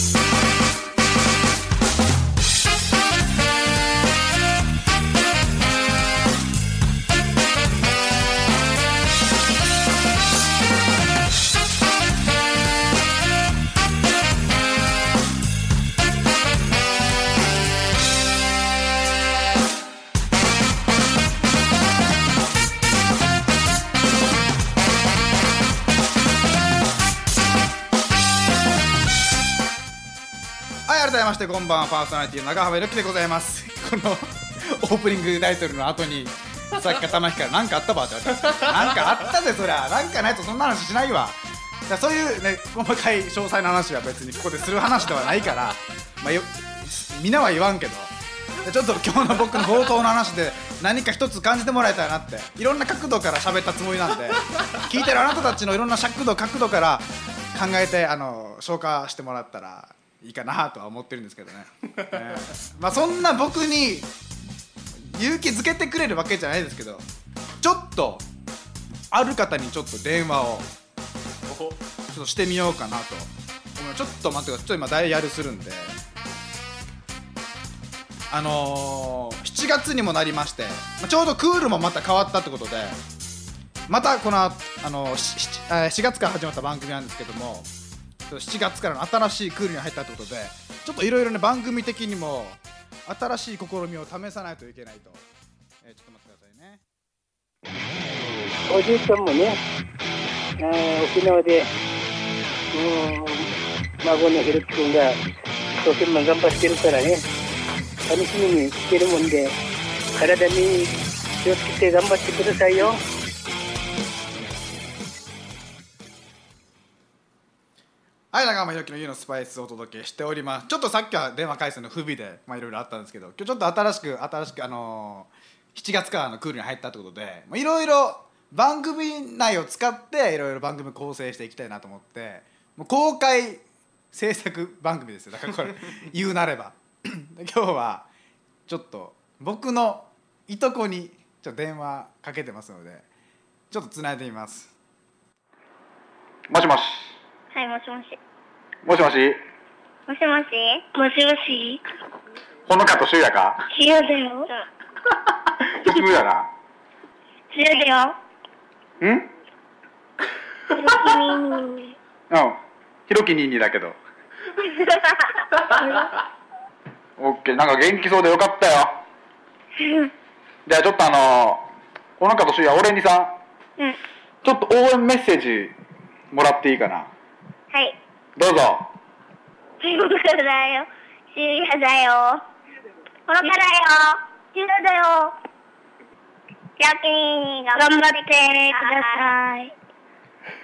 してこんばんはパーソナリティの長濱ゆきでございます。この オープニングタイトルの後にさっき玉木から何かあったばって言われたなんかあったぜそりゃ。なんかないとそんな話しないわ。だそういうね細かい詳細な話は別にここでする話ではないからまあよみんなは言わんけど。ちょっと今日の僕の冒頭の話で何か一つ感じてもらえたらなって。いろんな角度から喋ったつもりなんで聞いてるあなたたちのいろんな尺度角度から考えてあの消化してもらったらいいかなとは思ってるんですけどね、えーまあそんな僕に勇気づけてくれるわけじゃないですけどちょっとある方にちょっと電話をちょっとしてみようかなと。ちょっと待ってください。ちょっと今ダイヤルするんで。あのー、7月にもなりましてまあちょうどクールもまた変わったってことでまたこの、あのーししえー4月から始まった番組なんですけども7月からの新しいクールに入ったってことでちょっといろいろね番組的にも新しい試みを試さないといけないと、えーちょっと待ってくださいね。おじいちゃんもね、あ沖縄で、うん、孫のひろき君が一生懸命頑張ってるからね、楽しみにしてるもんで、体に気をつけて頑張ってくださいよ。はい、中間ひろきの家のスパイスをお届けしております。ちょっとさっきは電話回線の不備で、まあいろいろあったんですけど、今日ちょっと新しく、新しく、あのー、7月からのクールに入ったってことで、まあいろいろ番組内を使って、いろいろ番組構成していきたいなと思って、もう公開制作番組ですよ。だからこれ、言うなれば。今日は、ちょっと僕のいとこに、ちょっと電話かけてますので、ちょっとつないでみます。もしもし。はい、もしもし。もしもし？もしもし？もしもし？ほのかとしゅうやか？しようだよ。どっちもやな。しようだよ。ん？君うん。ひろきにんにだけど。オッケー。なんか元気そうでよかったよ。じゃあちょっとあのほのかとしゅうや、俺にさ、うん。ちょっと応援メッセージもらっていいかな？はい。どうぞ。しようだよ。しようだよ。ほらからよ。しようだよ。じゃあ君頑張ってください。